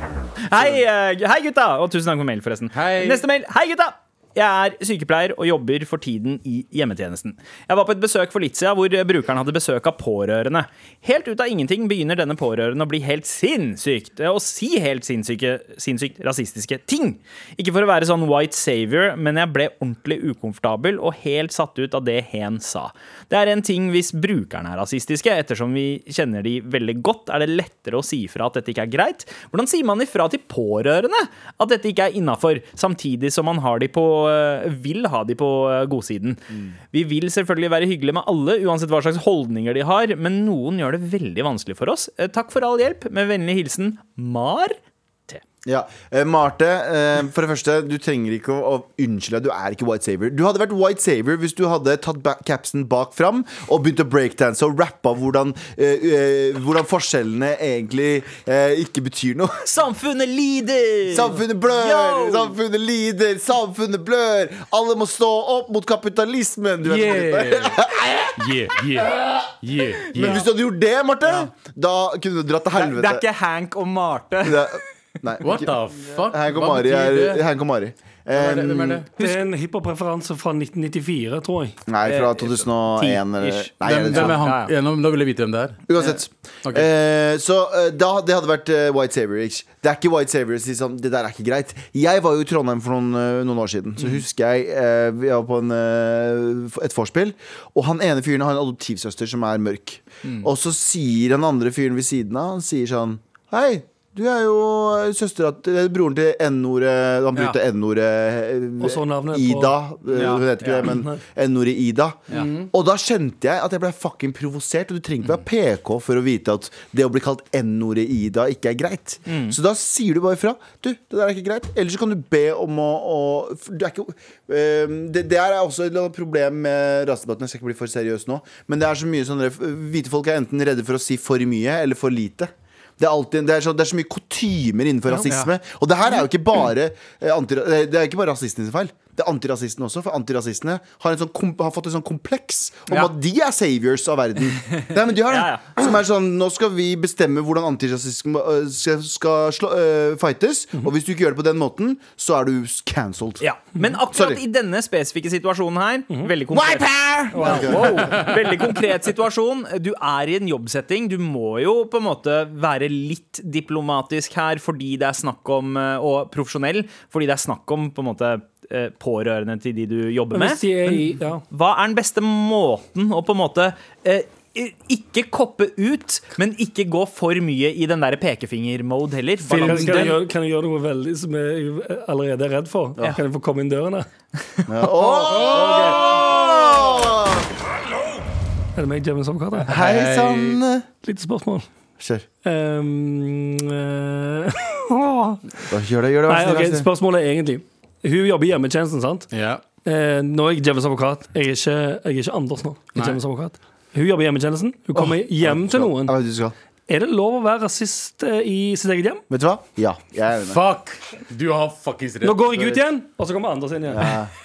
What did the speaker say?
Hei, eh, hei, gutta! Og tusen takk for mail, forresten. Hei. Neste mail. Hei, gutta! Jeg er sykepleier og jobber for tiden i hjemmetjenesten. Jeg var på et besøk for litt siden hvor brukeren hadde besøk av pårørende. Helt ut av ingenting begynner denne pårørende å bli helt sinnssykt og si helt sinnssyke, sinnssykt rasistiske ting. Ikke for å være sånn white savior, men jeg ble ordentlig ukomfortabel og helt satt ut av det hen sa. Det er en ting hvis brukerne er rasistiske, ettersom vi kjenner de veldig godt, er det lettere å si ifra at dette ikke er greit. Hvordan sier man ifra til pårørende at dette ikke er innafor, samtidig som man har de på, øh, vil ha de på øh, godsiden? Vi vil selvfølgelig være hyggelige med alle, uansett hva slags holdninger de har, men noen gjør det veldig vanskelig for oss. Eh, Takk for all hjelp. Med vennlig hilsen Mar. T. Ja. Eh, Marte, eh, for det første, du trenger ikke å, å unnskylde deg. Du er ikke White Saver. Du hadde vært White Saver hvis du hadde tatt ba capsen bak fram og begynt å breakdance og rappa hvordan, eh, eh, hvordan forskjellene egentlig eh, ikke betyr noe. Samfunnet lider! Samfunnet blør, Yo! samfunnet lider, samfunnet blør. Alle må stå opp mot kapitalismen. Du vet hva det er. Yeah. Yeah, yeah, yeah, Men yeah. hvis du hadde gjort det, Marte, da kunne du dratt til Det helvete. er ikke Hank og Marte. Det- Nei, What ikke- the fuck? Hank og Hva Mari betyr er det? Hank og Mari. Hvem er det? Hvem er Um, det? Det er en hiphop-referanse fra 1994, tror jeg. nei, fra liksom 2001 eller Ti-ish. Nei, Hvem, jeg vet hvem er ikke. han? Ja, ja. Ja, nå- nå vil jeg vite hvem det er. sånn. Uansett. Ok. Eh, så eh, da, det hadde vært eh, White Savior. Ikke? Det er ikke White Savior å si sånn Det der er ikke greit. Jeg var jo i Trondheim for noen, eh, noen år Mm. siden. Så husker jeg eh, Vi var på en, eh, f- et vorspiel, og han ene fyren har en adoptivsøster som er mørk. Mm. Og så sier den andre fyren ved siden av Han sier sånn Hei, du er jo eh, søstera til eller broren til N-ordet Han Ja. brukte N-ordet eh, Og så navnet på- Ida. eh, Hun heter ikke det, men N-ordet Ida. Og da kjente jeg at jeg ble fucking provosert. Og du trenger ikke være PK for å vite at det å bli kalt N-ordet Ida ikke er greit. Så da sier du bare ifra. Du, det der er ikke greit. Eller så kan du be om å, å for du er ikke, ehm, det, det her er også et eller annet problem med rasedebatten. Jeg skal ikke bli for seriøs nå. Men det er så mye sånn Hvite folk er enten redde for å si for mye eller for lite. Det er, alltid, det, er så, det er så mye kutymer innenfor rasisme. Og det her er jo ikke bare, eh, anti, eh, det er ikke bare rasistene sin feil. Det er antirasistene også, for antirasistene har, en sånn kom, har fått en sånn kompleks om Ja. at de er saviors av verden. Nei, men de har det. Ja, Som er sånn Nå skal vi bestemme hvordan antirasisme eh, skal, skal slå, eh, fightes, og hvis du ikke gjør det på den måten, så er du cancelled. Ja, Men akkurat Sorry. i denne spesifikke situasjonen her Veldig konkret wow. Veldig konkret situasjon. Du er i en jobbsetting. Du må jo på en måte være litt diplomatisk her fordi det er snakk om eh, Og profesjonell, fordi det er snakk om på en måte eh, pårørende til de du jobber Men med. hvis de er i ja. Hva er den beste måten å på en måte eh, i- ikke koppe ut, men ikke gå for mye i den der pekefinger-mode heller? kan, kan, jeg Balansen. gjøre, kan jeg gjøre noe veldig som jeg allerede er redd for? Kan jeg få komme inn dørene? Ja. Åh! Er det meg, James Avocado? Hei sann! Lite spørsmål. Kjør. Ehm, eh, Gjør det, gjør det. Vær Nei, så snill, ok, vær så snill. spørsmålet er egentlig Hun jobber i hjemmetjenesten, sant? Ja. Eh, nå er jeg Jevens advokat. Jeg er ikke, jeg er ikke Anders nå. Jeg Nei. er Jevons advokat. Hun jobber i hjemmetjenesten. Hun kommer hjem til noen. Jeg vet du skal. Er det lov å være rasist eh, i sitt eget hjem? Vet du hva? Ja, jeg er enig. Fuck! Du har fuckings rett. Nå går jeg ut igjen, og så kommer Anders inn igjen.